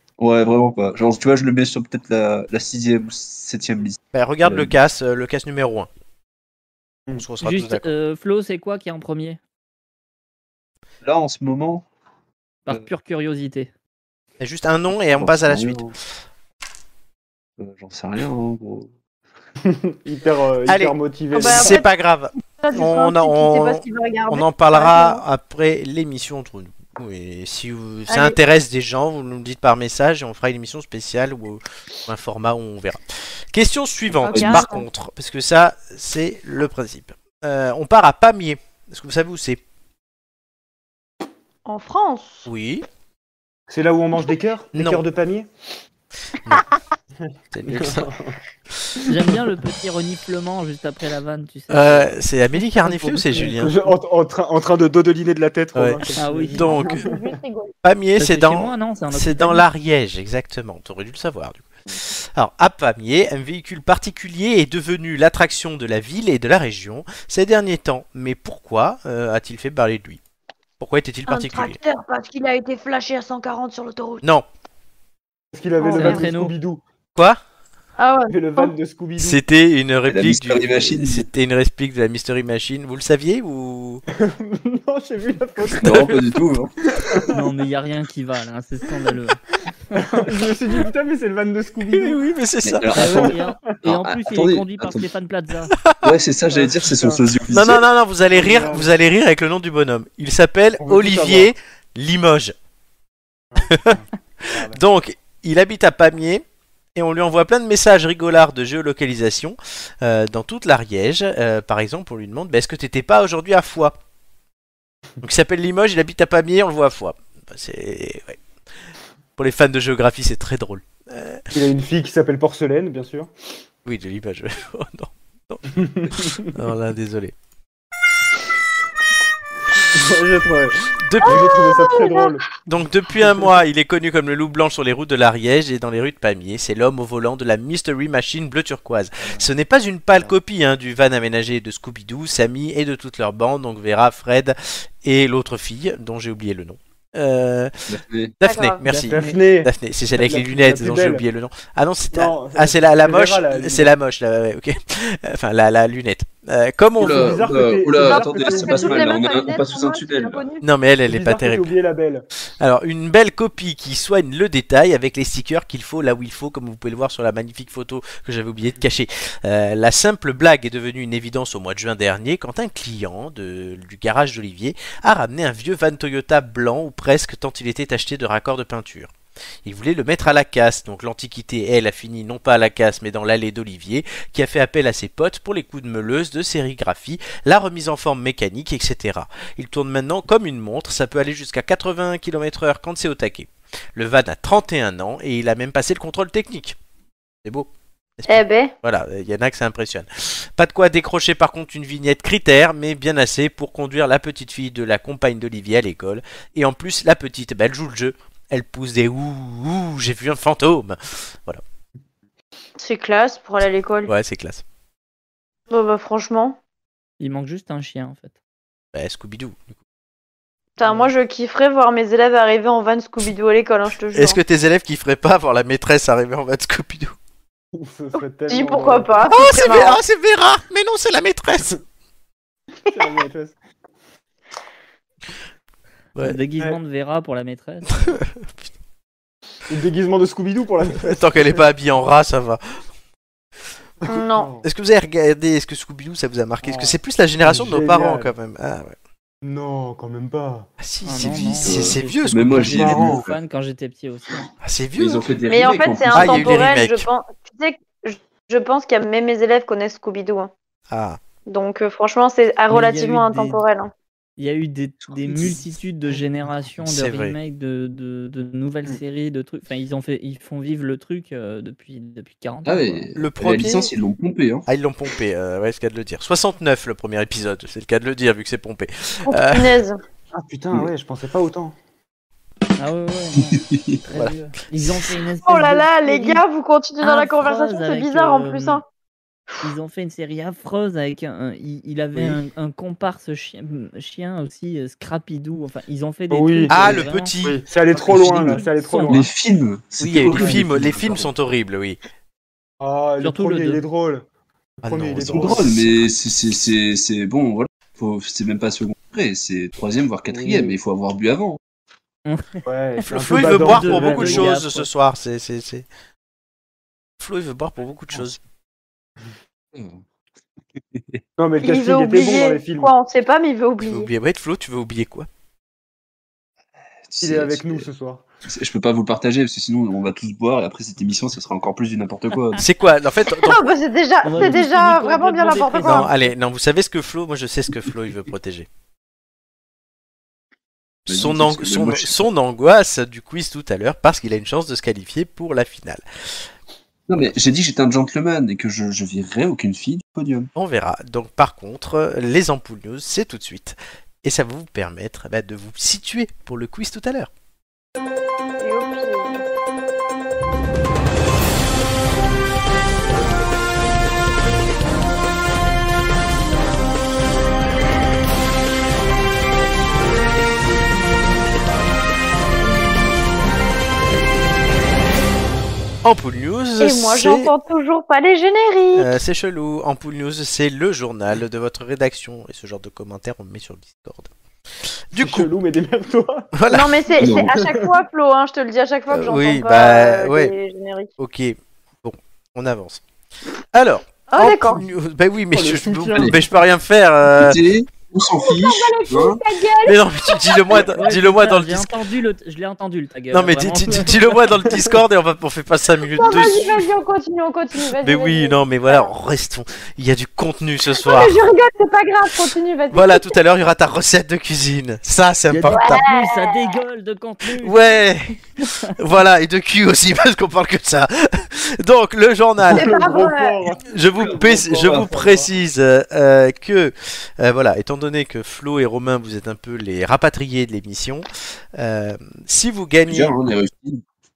Ouais, vraiment pas. Genre, tu vois, je le mets sur peut-être la, la sixième ou septième liste. Ben, regarde Euh. le casse, euh, le casse numéro 1. On Mm. se sera tous Juste, d'accord. euh, Flo, c'est quoi qui est en premier Là, en ce moment. Par Euh, pure curiosité. Et Juste un nom et on j'en passe à la sais rien, suite. hein. Euh, J'en sais rien, hein, gros. hyper, euh, hyper Allez. motivé. Ah bah, après- C'est pas grave. Là, du On principe, a- il sait on- pas ce qu'il veut regarder. On en parlera après l'émission entre nous. Et si vous- ça Allez. intéresse des gens, vous nous le dites par message et on fera une émission spéciale ou ou un format où on verra. Question suivante, Ok. par contre, parce que ça, c'est le principe. Euh, on part à Pamiers. Est-ce que vous savez où c'est En France Oui. C'est là où on mange des cœurs, des Non. cœurs de palmier. C'est mieux que ça. J'aime bien le petit reniflement juste après la vanne, tu sais. Euh, c'est Amélie Carniflet ou c'est Julien Je- en, en train- en train de dodeliner de la tête. Ouais. Romain, comme Ah tu oui. l'as dit. Donc, Je vais juste rigoler. Pamiers, Ça, c'est chez dans, moi, non, c'est en C'est dans Occitanie. l'Ariège, exactement. T'aurais dû le savoir, du coup. Alors, à Pamiers, un véhicule particulier est devenu l'attraction de la ville et de la région ces derniers temps. Mais pourquoi euh, a-t-il fait parler de lui Pourquoi était-il Un particulier tracteur parce qu'il a été flashé à 140 sur l'autoroute. Non. Parce qu'il avait Oh, le c'est van un de traîneau. Scooby-Doo. Quoi Ah Il avait le van de Scooby-Doo. C'était une réplique Mystery Machine. C'était une réplique de la Mystery Machine. Vous le saviez ou non, j'ai vu la photo. Non, pas du tout. hein. Non, mais il n'y a rien qui va là, c'est scandaleux. je me suis dit, putain, mais c'est le van de Oui, Scooby-Doo. oui, mais c'est Mais ça. alors, Ah ouais, attendez. et en, et en plus, il attendez, est conduit par attendez. Stéphane Plaza. Ouais, c'est ça, j'allais dire, c'est son Putain. sosie Non, non, officiel. non, non, vous allez rire, Non. vous allez rire avec le nom du bonhomme. Il s'appelle On veut tout Olivier Limoges. Donc, il habite à Pamiers et on lui envoie plein de messages rigolards de géolocalisation euh, dans toute l'Ariège. Euh, par exemple, on lui demande bah, Est-ce que t'étais pas aujourd'hui à Foix Donc, il s'appelle Limoges, il habite à Pamiers, on le voit à Foix. Bah, c'est. ouais. Pour les fans de géographie, c'est très drôle. Il a une fille qui s'appelle Porcelaine, bien sûr. Oui, de Limoges. oh non. Non. non, là, désolé. j'ai trouvé, Depuis. j'ai trouvé ça très drôle. Donc depuis un mois, il est connu comme le loup blanc sur les routes de l'Ariège et dans les rues de Pamiers. C'est l'homme au volant de la Mystery Machine bleu turquoise. Ce n'est pas une pâle copie hein, du van aménagé de Scooby-Doo, Sammy et de toute leur bande, donc Vera, Fred et l'autre fille dont j'ai oublié le nom. Euh, Daphné. Daphné, grave. merci. Daphné. Daphné, Daphné, c'est celle avec La- les la lunettes plus dont j'ai belle. oublié le nom. Ah non, c'est Non, ah, c'est la, la c'est moche. Vera, la- C'est la moche, là, ouais, ouais, ok. Enfin, la, la lunette. Euh, comme on Oula, veut. bizarre que oula, t'aies- oula, c'est bizarre Euh, attendez, que ça t'aies- passe toutes les mal, là, meufs on, est- on passe sous un tunnel. là. Non, mais elle, elle est pas bizarre que t'aies terrible. oublié la belle. Alors, une belle copie qui soigne le détail avec les stickers qu'il faut là où il faut, comme vous pouvez le voir sur la magnifique photo que j'avais oublié de cacher. Euh, la simple blague est devenue une évidence au mois de juin dernier quand un client de- du garage d'Olivier a ramené un vieux van Toyota blanc ou presque tant il était acheté de raccords de peinture. Il voulait le mettre à la casse, donc l'antiquité, elle, a fini non pas à la casse mais dans l'allée d'Olivier, qui a fait appel à ses potes pour les coups de meuleuse, de sérigraphie, la remise en forme mécanique, etc. Il tourne maintenant comme une montre, ça peut aller jusqu'à 80 km/h quand c'est au taquet. Le van a 31 ans et il a même passé le contrôle technique. C'est beau. Eh ben, Voilà, il y en a que ça impressionne. Pas de quoi décrocher par contre une vignette critère, mais bien assez pour conduire la petite fille de la compagne d'Olivier à l'école. Et en plus, la petite, bah, elle joue le jeu. Elle pousse des ouh, ouh, j'ai vu un fantôme. c'est classe pour aller à l'école. Ouais, c'est classe. Bon, bah, franchement. Il manque juste un chien en fait. Bah, Scooby-Doo. Putain, moi, je kifferais voir mes élèves arriver en van Scooby-Doo à l'école, hein, je te jure. Est-ce que tes élèves kifferaient pas voir la maîtresse arriver en mode Scooby-Doo Ce serait tellement Si, pourquoi drôle. pas Oh, c'est c'est marrant. Vera, c'est Vera Mais non, c'est la maîtresse C'est la même chose. Ouais. Le déguisement de Vera pour la maîtresse. Ah Le déguisement de Scooby-Doo pour la Tant qu'elle est pas habillée en rat, ça va. Non. Est-ce que vous avez regardé Est-ce que Scooby-Doo ça vous a marqué Est-ce que Oh, c'est plus la génération de nos génial. parents quand même Ah ouais. Non, quand même pas. Ah si, Ah c'est non, vieux, non. c'est- c'est vieux. Mais moi, Scooby-Doo. j'y ai Marrant. vu, en fait. Fan quand j'étais petit aussi. Ah, c'est vieux. Ils ont fait des Mais en remakes, fait, c'est plus. Ah, il y a eu les intemporel. remakes. Je pense... Tu sais, que je, je pense qu'il y a même mes élèves connaissent Scooby-Doo. hein. Ah. Donc, euh, franchement, c'est ah, eu relativement des- intemporel. hein. Il y a eu des, des multitudes de générations, de C'est vrai. Mm. remakes, de, de, de nouvelles séries, de trucs. Enfin, ils, ont fait, ils font vivre le truc euh, depuis, depuis 40 ans. Ah quoi. ouais, Le la premier. licence, ils l'ont pompé. Hein. Ah, ils l'ont pompé, euh, ouais, c'est le cas de le dire. 69 le premier épisode, c'est le cas de le dire vu que c'est pompé. Oh, Euh. punaise. Ah putain, ouais, je pensais pas autant. Ah ouais, ouais, ouais. Très Voilà. vieux. Ils ont fait une espèce Oh là de là, les série- gars, vous continuez dans la affreuse conversation, c'est avec, bizarre en euh, plus. Hein. Ils ont fait une série affreuse avec un. un- il, il avait un, un comparse chien, chien aussi, euh, Scrappy-Doo. Enfin, ils ont fait des. Oui. trucs, Ah, euh, le vraiment- petit. Oui, Oui, c'est allé trop loin là, c'est allé trop loin. Les films. hein. il c'était y a eu horrible, les films, les pardon. films sont horribles, oui. Ah, le Surtout le premier, il deux. est drôle. Le Ah premier, non, il est c'est C'est drôle, mais c'est- c'est- c'est c'est- bon, voilà. Faut- C'est même pas second degré, c'est troisième voire quatrième, Oui. mais il faut avoir bu avant. Ouais, c'est un Flo, peu Flo, il veut badant. boire de pour la beaucoup de Ligue choses Afro. ce soir, c'est c'est c'est- Flo, il veut boire pour beaucoup de choses. Non, mais le Il casting veut était bon dans les oublier. films. Quoi, on sait pas, mais il veut Tu veux oublier. oublier ouais, Flo, tu veux oublier quoi Il est avec nous ce soir. C'est- Je peux pas vous le partager parce que sinon on va tous boire et après cette émission ça sera encore plus du n'importe quoi. C'est quoi En fait, dans- Ah, bah, c'est déjà, On va c'est tous déjà finir vraiment bien complètement n'importe Non, quoi. allez, non, vous savez ce que Flo, moi je sais ce que Flo il veut protéger. Mais Son, non, ang- parce que son- moi, je- son angoisse du quiz tout à l'heure parce qu'il a une chance de se qualifier pour la finale. Non mais j'ai dit que j'étais un gentleman et que je, je virerais aucune fille du podium. On verra. Donc par contre, les ampoules news, c'est tout de suite. Et ça va vous permettre eh ben, de vous situer pour le quiz tout à l'heure. Youpi. Ampoules news, Et moi, c'est- j'entends toujours pas les génériques. Euh, c'est chelou. Ampoule News, c'est le journal de votre rédaction. Et ce genre de commentaires, on le met sur le Discord. Du C'est coup, chelou, mais démerde-toi. Euh, voilà. Non, mais c'est Non. c'est à chaque fois Flo, hein, je te le dis à chaque fois que Euh, j'entends oui, pas bah, euh, ouais. les génériques. Ok, bon, on avance. Alors, Ah Ampoule d'accord. News- bah oui, mais, Oh, le je, soutien. je- mais je peux rien faire. euh, Écoutez, on s'en fiche. hein. Mais non, mais tu- dis-le moi, dans- Ouais, dis-le moi putain, dans le j'ai Discord. entendu le- Je l'ai entendu le ta gueule. Non, mais dis- vraiment. dis- dis- dis-le moi dans le Discord et on va on fait pas 5 minutes Non, vas-y, dessus. vas-y, on continue, on continue. vas-y, Mais vas-y, oui, vas-y. non, mais voilà, restons. Il y a du contenu ce Non, soir. mais je rigole, c'est pas grave, continue, vas-y. Voilà, tout à l'heure, il y aura ta recette de cuisine. Ça, c'est Il y a du important. contenu, ça dégueule de contenu. Ouais Voilà, et de cul aussi, parce qu'on parle que de ça. Donc, le journal, C'est Le hein, pas gros vrai. porc. je vous, pé- Encore je un vous fort. précise euh, euh, que, euh, voilà, étant donné que Flo et Romain, vous êtes un peu les rapatriés de l'émission, euh, si vous gagnez... Déjà, hein, on est réussi.